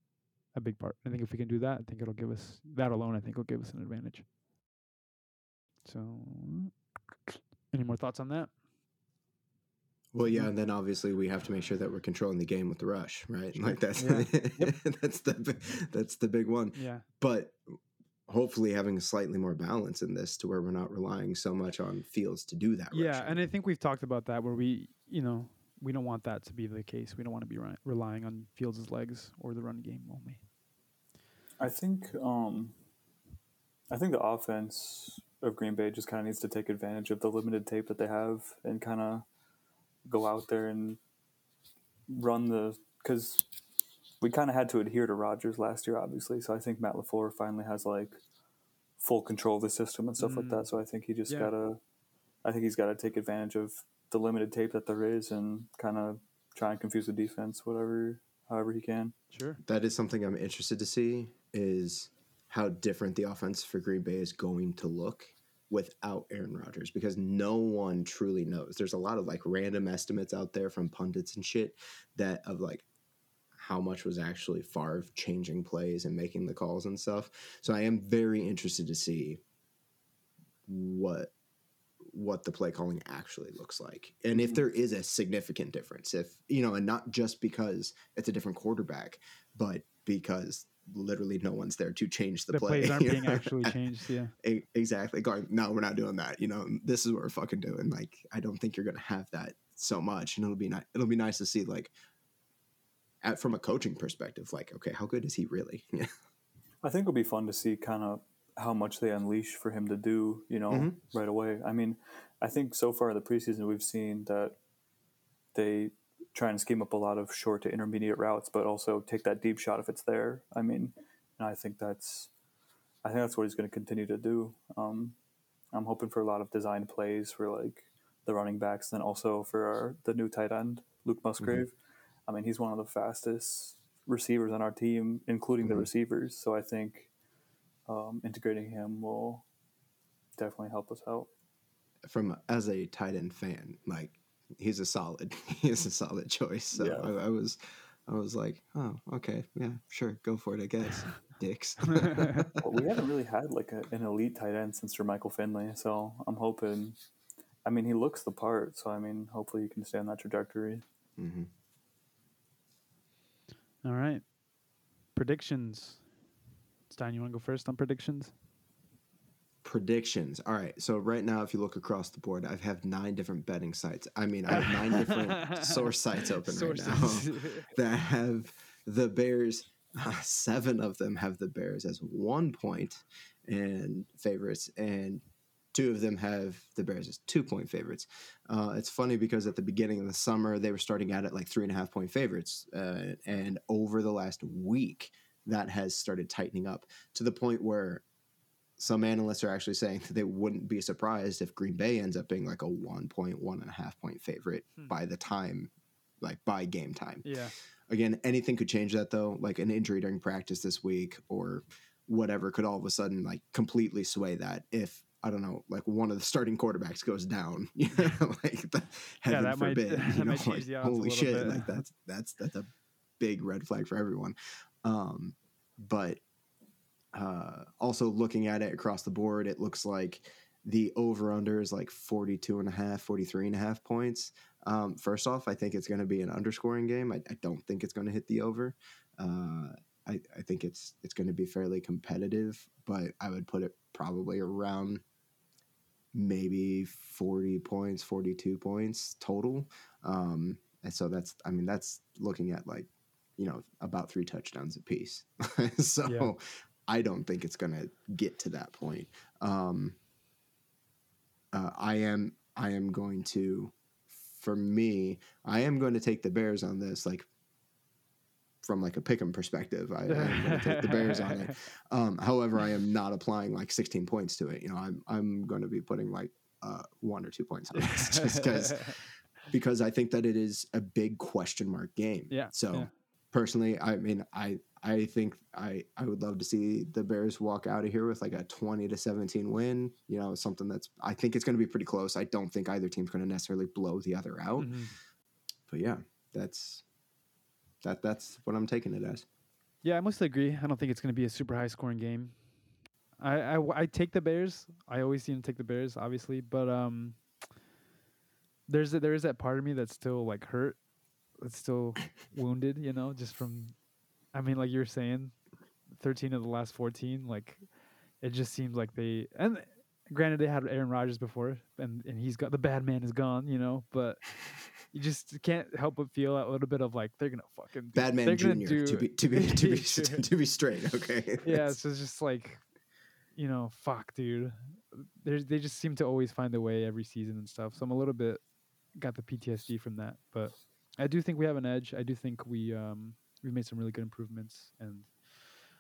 a big part. I think if we can do that, I think it'll give us that alone. I think will give us an advantage. So, any more thoughts on that? Well, yeah, and then obviously we have to make sure that we're controlling the game with the rush, right? Like that's Yeah. that's the that's the big one. Yeah, But hopefully having a slightly more balance in this to where we're not relying so much on Fields to do that. yeah, rushing. and I think we've talked about that where we, you know, we don't want that to be the case. We don't want to be ri- relying on Fields' legs or the run game only. I think um, I think the offense of Green Bay just kind of needs to take advantage of the limited tape that they have and kind of go out there and run the because we kind of had to adhere to Rodgers last year, obviously. So I think Matt Lafleur finally has like full control of the system and stuff like Mm. that. So I think he just Yeah. gotta, I think he's got to take advantage of the limited tape that there is and kind of try and confuse the defense, whatever, however he can. Sure. that is something I'm interested to see is how different the offense for Green Bay is going to look without Aaron Rodgers because no one truly knows. There's a lot of like random estimates out there from pundits and shit that of like how much was actually Favre changing plays and making the calls and stuff. So I am very interested to see what what the play calling actually looks like and if Mhm. there is a significant difference if you know and not just because it's a different quarterback but because literally no one's there to change the, The, play plays aren't being actually changed. Yeah. Exactly going no we're not doing that you know this is what we're fucking doing like i don't think you're gonna have that so much and it'll be nice it'll be nice to see like at from a coaching perspective like okay how good is he really yeah I think it'll be fun to see kind of how much they unleash for him to do, you know, Mhm. right away. I mean, I think so far in the preseason we've seen that they try and scheme up a lot of short to intermediate routes, but also take that deep shot if it's there. I mean, and I think that's I think that's what he's going to continue to do. Um, I'm hoping for a lot of design plays for like the running backs, and then also for our, the new tight end Luke Musgrave. Mm-hmm. I mean, he's one of the fastest receivers on our team, including mm-hmm. the receivers. So I think um, integrating him will definitely help us out. From as a tight end fan, like he's a solid, he's a solid choice. So yeah. I, I was, I was like, oh, okay, yeah, sure, go for it, I guess. Dicks. well, we haven't really had like a, an elite tight end since Jermichael Finley, so I'm hoping. I mean, he looks the part, so I mean, hopefully, he can stay on that trajectory. Mm-hmm. All right, predictions. Stein, you want to go first on predictions? Predictions. All right. So right now, if you look across the board, I have nine different betting sites. I mean, I have nine different source sites open Sources. right now that have the Bears. Uh, seven of them have the Bears as one point and favorites, and two of them have the Bears as two point favorites. Uh, it's funny because at the beginning of the summer, they were starting out at like three and a half point favorites. Uh, and over the last week, that has started tightening up to the point where some analysts are actually saying that they wouldn't be surprised if Green Bay ends up being like a one point, one and a half point favorite hmm. by the time, like by game time. Yeah. Again, anything could change that though. Like an injury during practice this week or whatever could all of a sudden like completely sway that if I don't know, like one of the starting quarterbacks goes down, you know, like the, heaven yeah, forbid, might, you know, like, holy shit, bit. like that's that's that's a big red flag for everyone. Um, but uh, also looking at it across the board, it looks like the over under is like 42 and a half, 43 and a half points. Um, first off, I think it's going to be an underscoring game. I, I don't think it's going to hit the over. Uh, I, I think it's it's going to be fairly competitive, but I would put it probably around maybe 40 points, 42 points total. Um, and so that's, I mean, that's looking at like, you know, about three touchdowns a piece. so. I don't think it's going to get to that point. Um, uh, I am I am going to, for me, I am going to take the Bears on this. Like from like a pick'em perspective, I, I am going to take the Bears on it. Um, however, I am not applying like 16 points to it. You know, I'm I'm going to be putting like uh, one or two points on this just because because I think that it is a big question mark game. Yeah. So. Yeah personally, I mean, I I think I I would love to see the Bears walk out of here with like a 20 to 17 win, you know, something that's I think it's going to be pretty close. I don't think either team's going to necessarily blow the other out. Mm-hmm. But yeah, that's that that's what I'm taking it as. Yeah, I mostly agree. I don't think it's going to be a super high scoring game. I, I, I take the Bears. I always seem to take the Bears, obviously, but um, there's a, there is that part of me that's still like hurt it's still wounded, you know, just from I mean, like you were saying, thirteen of the last fourteen, like it just seems like they and granted they had Aaron Rodgers before and, and he's got the bad man is gone, you know, but you just can't help but feel a little bit of like they're gonna fucking bad man junior do, to be to be to be to be straight, okay. yeah, so it's just like you know, fuck, dude. They they just seem to always find a way every season and stuff. So I'm a little bit got the PTSD from that, but I do think we have an edge. I do think we um, we've made some really good improvements, and